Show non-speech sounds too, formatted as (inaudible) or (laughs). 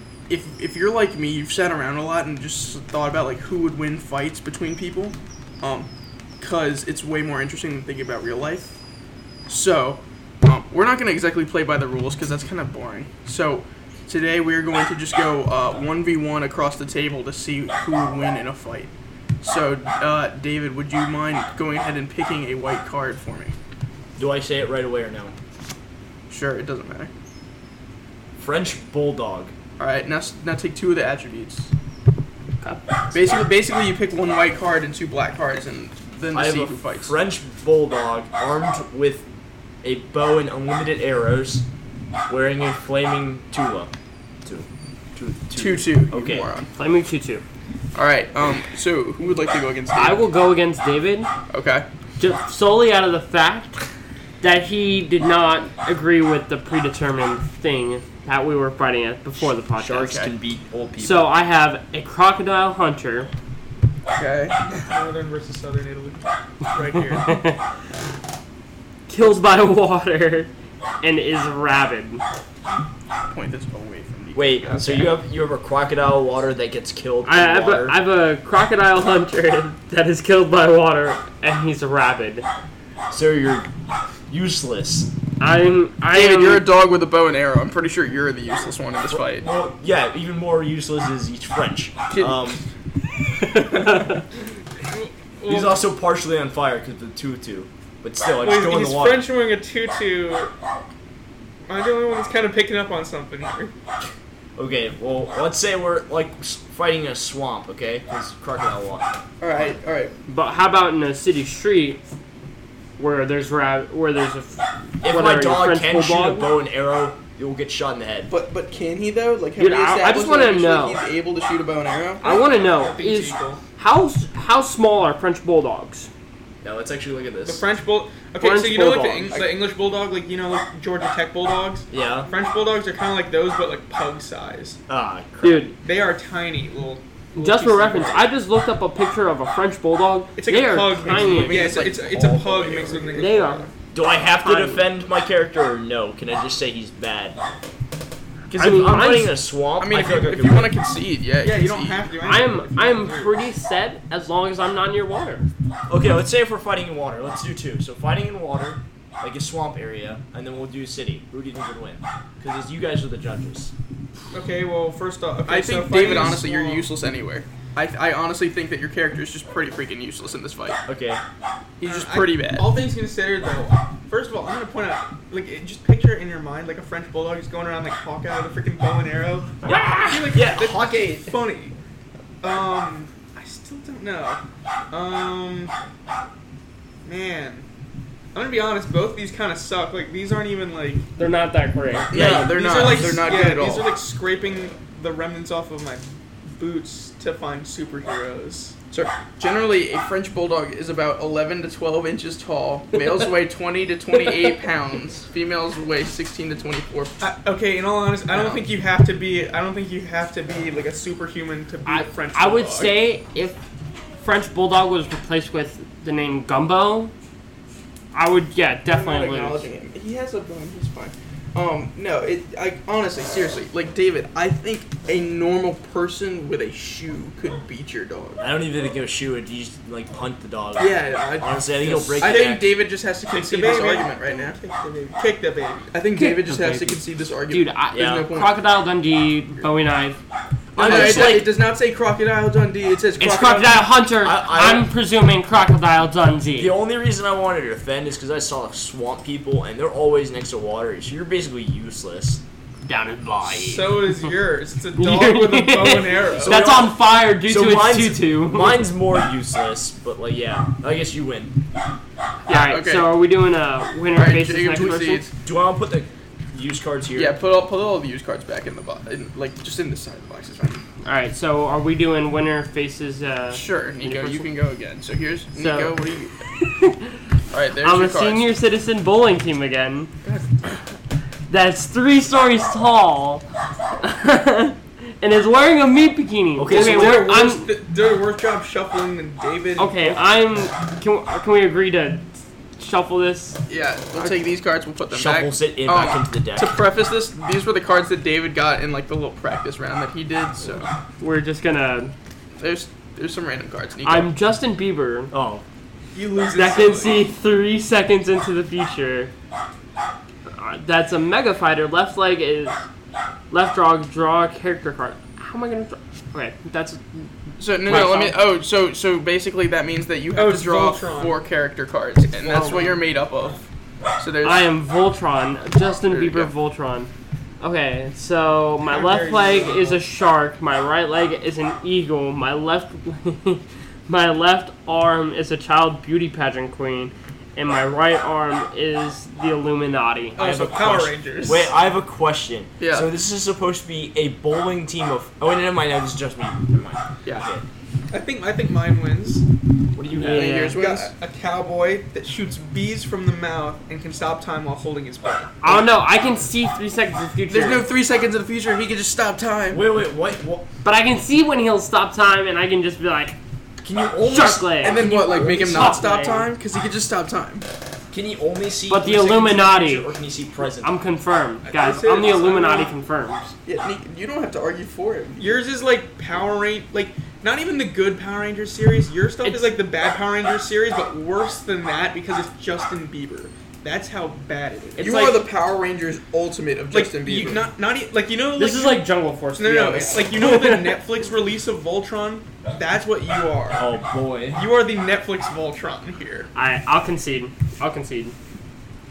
if, if you're like me, you've sat around a lot and just thought about like who would win fights between people, um, cause it's way more interesting than thinking about real life. So, um, we're not gonna exactly play by the rules because that's kind of boring. So, today we're going to just go uh, one v one across the table to see who would win in a fight. So, uh, David, would you mind going ahead and picking a white card for me? Do I say it right away or no? Sure, it doesn't matter. French bulldog. All right, now s- now take two of the attributes. Basically, basically, you pick one white card and two black cards, and then I have see a who fights. French bulldog armed with a bow and unlimited arrows, wearing a flaming tula. Two. Two. two two. Okay. Okay. Moron. Flaming Choo-Choo. All right. Um. So who would like to go against? David? I will go against David Okay. just solely out of the fact that he did not agree with the predetermined thing that we were fighting at before the podcast. Sharks Okay. can beat old people. So I have a crocodile hunter. Okay. Northern versus Southern Italy. Right here. killed by water and is rabid. Point this away from me. wait, so you have you have a crocodile water that gets killed I in have, water? a, I have a crocodile hunter (laughs) that is killed by water and he's rabid. so you're useless. I'm I David, am you're a dog with a bow and arrow. I'm pretty sure you're the useless one in this fight. Well, yeah, even more useless is he's French. Kid- Um, he's also partially on fire because of the tutu. But still, I just go in he's the water. French wearing a tutu. I'm the only one that's kind of picking up on something here. Okay, well, let's say we're like s- fighting a swamp, okay? Because crocodile water. All right. All right. But how about in a city street where there's rab where there's a f- If What my are you, dog French can shoot bulldog? a bow and arrow, you'll get shot in the head. But but can he though? Like, have Dude, we I- I just established wanna that he's- know. He's able to shoot a bow and arrow. I want to know Beats is equal. how s- how small are French bulldogs? Now let's actually look at The this. French bull. Okay, French so you know like bulldog. the, Eng- the English bulldog, like you know like Georgia Tech bulldogs. yeah. French bulldogs are kind of like those, but like pug size. Ah, crap. Dude, They are tiny little. little just for pieces of reference, bark. I just looked up a picture of a French bulldog. It's like they a are pug. mixed tiny. with- Yeah, it's, Like, it's, it's a all the pug way mixed with an English They are. bulldog. Do I have to Fine. defend my character or no? Can I just say he's bad? Because I if mean, I'm mine's- fighting a swamp, I mean, if feel you, like I if could you want to win. concede, yeah. Yeah, you don't concede. have to. do anything if I'm you I'm want to. pretty set as long as I'm not near water. Okay, let's say if we're fighting in water, let's do two. So fighting in water, like a swamp area, and then we'll do city. Who do you think would win? Because you guys are the judges. Okay, well, first off, okay, I so think fighting David, is honestly, you're small. useless anywhere. I, I honestly think that your character is just pretty freaking useless in this fight. Okay. He's just Uh, I- pretty bad. All things considered, though, first of all, I'm gonna point out, like, it- just picture in your mind like a French bulldog is going around like Hawkeye with a freaking bow (laughs) and arrow. Yeah, Like, yeah that's Hawkeye. Funny. Um, I still don't know. Um, man, I'm gonna be honest. Both these kind of suck. Like, these aren't even like. They're not that great. Yeah, they're these not. Are, like, they're not yeah, good at These all. are like scraping the remnants off of my boots to find superheroes. So generally, a French bulldog is about 11 to 12 inches tall. Males weigh 20 to 28 pounds. Females weigh 16 to 24. I, okay, in all honesty, I No. don't think you have to be. I don't think you have to be like a superhuman to be I, a French. I would bulldog. say if French Bulldog was replaced with the name Gumbo, I would yeah I'm not definitely acknowledging lose. him. He has a bone. He's fine. Um, no, it. I honestly, seriously, like David, I think a normal person with a shoe could beat your dog. I don't even think he'll shoot it. You just like punt the dog. Yeah, I, Honestly, I think he'll break. I the think neck. David just has to Kick the concede this baby. argument right now. Kick the baby. Kick the baby. I think David just the has to baby. concede this argument. Dude, I, Yeah. There's no point. Crocodile Dundee, Bowie knife. No, I'm no, it, just does- it like. does not say Crocodile Dundee. It says It's Crocodile Hunter. I- I- I, am presuming Crocodile Dundee. The only reason I wanted to defend is because I saw swamp people, and they're always next to water, so you're basically useless. down his body. So is yours. (laughs) It's a dog with a bow (laughs) and arrow. So- That's we all- on fire due so to its mine's, (laughs) tutu. (laughs) mine's more useless, but like yeah, I guess you win. All right. Okay. So are we doing a winner All right, faces Jacob next person? succeeds. Do I want to put the used cards here? Yeah, put all put all the used cards back in the box, in, like just in the side box. It's fine. All right. So are we doing winner faces? Uh, Sure, any Nico, you person? can go again. So here's Nico. What do you? (laughs) (laughs) All right, there's I'm your a cards. senior citizen bowling team again. That's three stories tall, (laughs) and is wearing a meat bikini. Okay, so we're- They're worse, I'm, th- they're a worse job shuffling than David. Oh, okay. I'm. Can we, can we agree to shuffle this? Yeah, we'll take these cards. We'll put them Shuffles back. it in Um, back into the deck. To preface this, these were the cards that David got in like the little practice round that he did. So We're just gonna. there's there's some random cards. Nico. I'm Justin Bieber. Oh, You lose That can see three seconds into the future. Uh, that's a mega fighter. Left leg is left draw. Draw a character card. How am I gonna draw? Okay, that's so no, Right, no. Let me. um, Oh, so so basically that means that you have Oh, to it's draw Voltron. four character cards, and that's what you're made up of. So there's. I am Voltron, Justin There you Bieber Voltron. Okay, so my How dare left you. leg is a shark, my right leg is an eagle, my left (laughs) my left arm is a child beauty pageant queen, and my right arm is the Illuminati. Oh, I have so a Power question. Rangers. Wait, I have a question. Yeah. So this is supposed to be a bowling team of. Oh, wait, never mind. No, this is just me. Never mind. Yeah. Okay. I think I think mine wins. What do you And have? Yeah. Yours We wins. got a cowboy that shoots bees from the mouth and can stop time while holding his breath. I don't know, I can see three seconds in the future. There's no three seconds in the future, and he can just stop time. Wait, wait, what? what? but I can see when he'll stop time and I can just be like, Can you only? Shark leg. And then what? Like make him Stop not stop time. time? Because he could just stop time. Can he only see? But the three seconds in Illuminati. future, or can he see present? I'm confirmed. I Guys, said I'm the it's- Illuminati confirmed. Yeah, Nick, you don't have to argue for him. Yours is like Power Ranger, like not even the good Power Rangers series. Your stuff It's- is like the bad Power Rangers series, but worse than that because it's Justin Bieber. That's how bad it is. It's you like- are the Power Rangers ultimate of like Justin Bieber. (laughs) you, not not e- like you know This like, is like Jungle Force. to no be no, no honest. it's like you (laughs) know the Netflix release of Voltron. That's what you are. Oh boy. You are the Netflix Voltron here. (laughs) I, I'll concede. I'll concede.